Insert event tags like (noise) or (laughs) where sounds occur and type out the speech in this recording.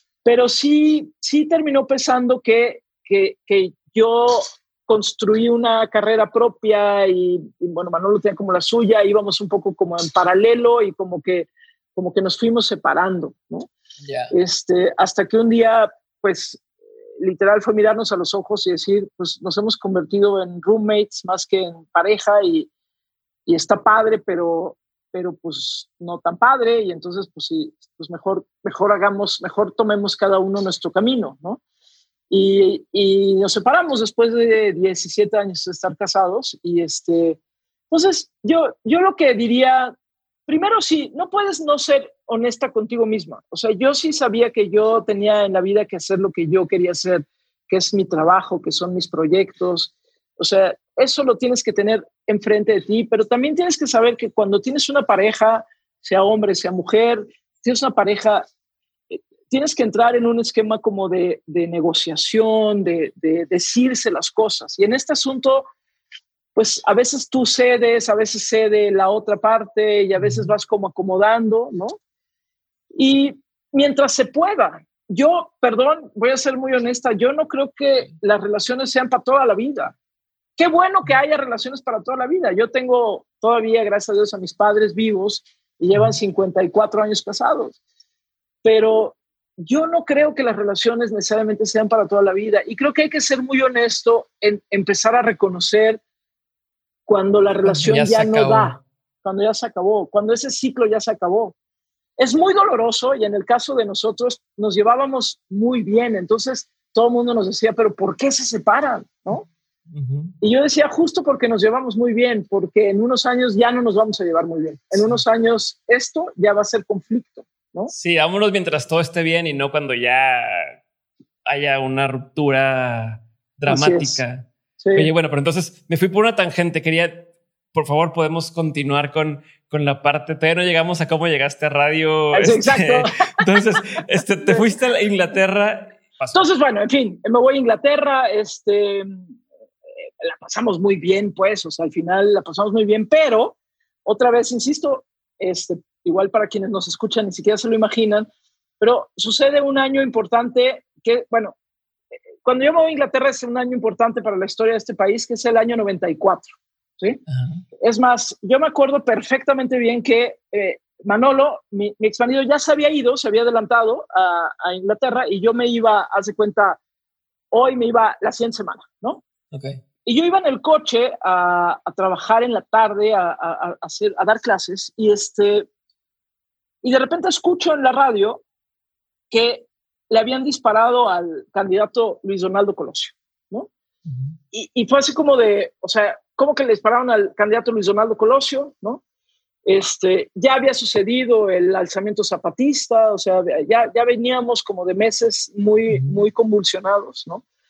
pero sí, sí terminó pesando que, que, que yo construí una carrera propia y, y, bueno, Manolo tenía como la suya, íbamos un poco como en paralelo y como que, como que nos fuimos separando, ¿no? Este, hasta que un día, pues, literal fue mirarnos a los ojos y decir, pues nos hemos convertido en roommates más que en pareja y, y está padre, pero, pero pues no tan padre y entonces pues sí, pues mejor, mejor hagamos, mejor tomemos cada uno nuestro camino, ¿no? Y, y nos separamos después de 17 años de estar casados y este, entonces yo, yo lo que diría primero sí, no puedes no ser honesta contigo misma. O sea, yo sí sabía que yo tenía en la vida que hacer lo que yo quería hacer, que es mi trabajo, que son mis proyectos. O sea, eso lo tienes que tener enfrente de ti, pero también tienes que saber que cuando tienes una pareja, sea hombre, sea mujer, tienes una pareja, eh, tienes que entrar en un esquema como de, negociación, de, de decirse las cosas. Y en este asunto, pues a veces tú cedes, a veces cede la otra parte y a veces vas como acomodando, ¿no? Y mientras se pueda, yo, perdón, voy a ser muy honesta, yo no creo que las relaciones sean para toda la vida. Qué bueno que haya relaciones para toda la vida. Yo tengo todavía, gracias a Dios, a mis padres vivos y llevan 54 años casados. Pero yo no creo que las relaciones necesariamente sean para toda la vida. Y creo que hay que ser muy honesto en empezar a reconocer cuando la relación ya, no da, cuando ya se acabó, cuando ese ciclo ya se acabó. Es muy doloroso y en el caso de nosotros nos llevábamos muy bien, entonces todo el mundo nos decía, pero ¿por qué se separan? ¿No? Y yo decía, justo porque nos llevamos muy bien, porque en unos años ya no nos vamos a llevar muy bien. En unos años esto ya va a ser conflicto, ¿no? Sí, vámonos mientras todo esté bien y no cuando ya haya una ruptura dramática. Oye, bueno, pero entonces me fui por una tangente. Quería, por favor, podemos continuar con, con la parte. Todavía no llegamos a cómo llegaste a radio. Este, exacto. (laughs) entonces, este, te (laughs) fuiste a Inglaterra. Entonces, bueno, en fin, me voy a Inglaterra. Este, la pasamos muy bien, pues, o sea, al final la pasamos muy bien, pero otra vez, insisto, este, igual para quienes nos escuchan ni siquiera se lo imaginan, pero sucede un año importante que, bueno, cuando yo me voy a Inglaterra es un año importante para la historia de este país, que es el año 94. ¿sí? Es más, yo me acuerdo perfectamente bien que eh, Manolo, mi, mi ex marido, ya se había ido, se había adelantado a, Inglaterra y yo me iba, hace cuenta, hoy me iba la siguiente semana, ¿no? Okay. Y yo iba en el coche a, a trabajar en la tarde, a, a, hacer, a dar clases, y, este, y de repente escucho en la radio que le habían disparado al candidato Luis Donaldo Colosio, ¿no? y, y, fue así como de, o sea, ¿cómo que le dispararon al candidato Luis Donaldo Colosio, ¿no? Este, ya había sucedido el alzamiento zapatista, o sea, ya, ya veníamos como de meses muy, muy convulsionados, ¿no?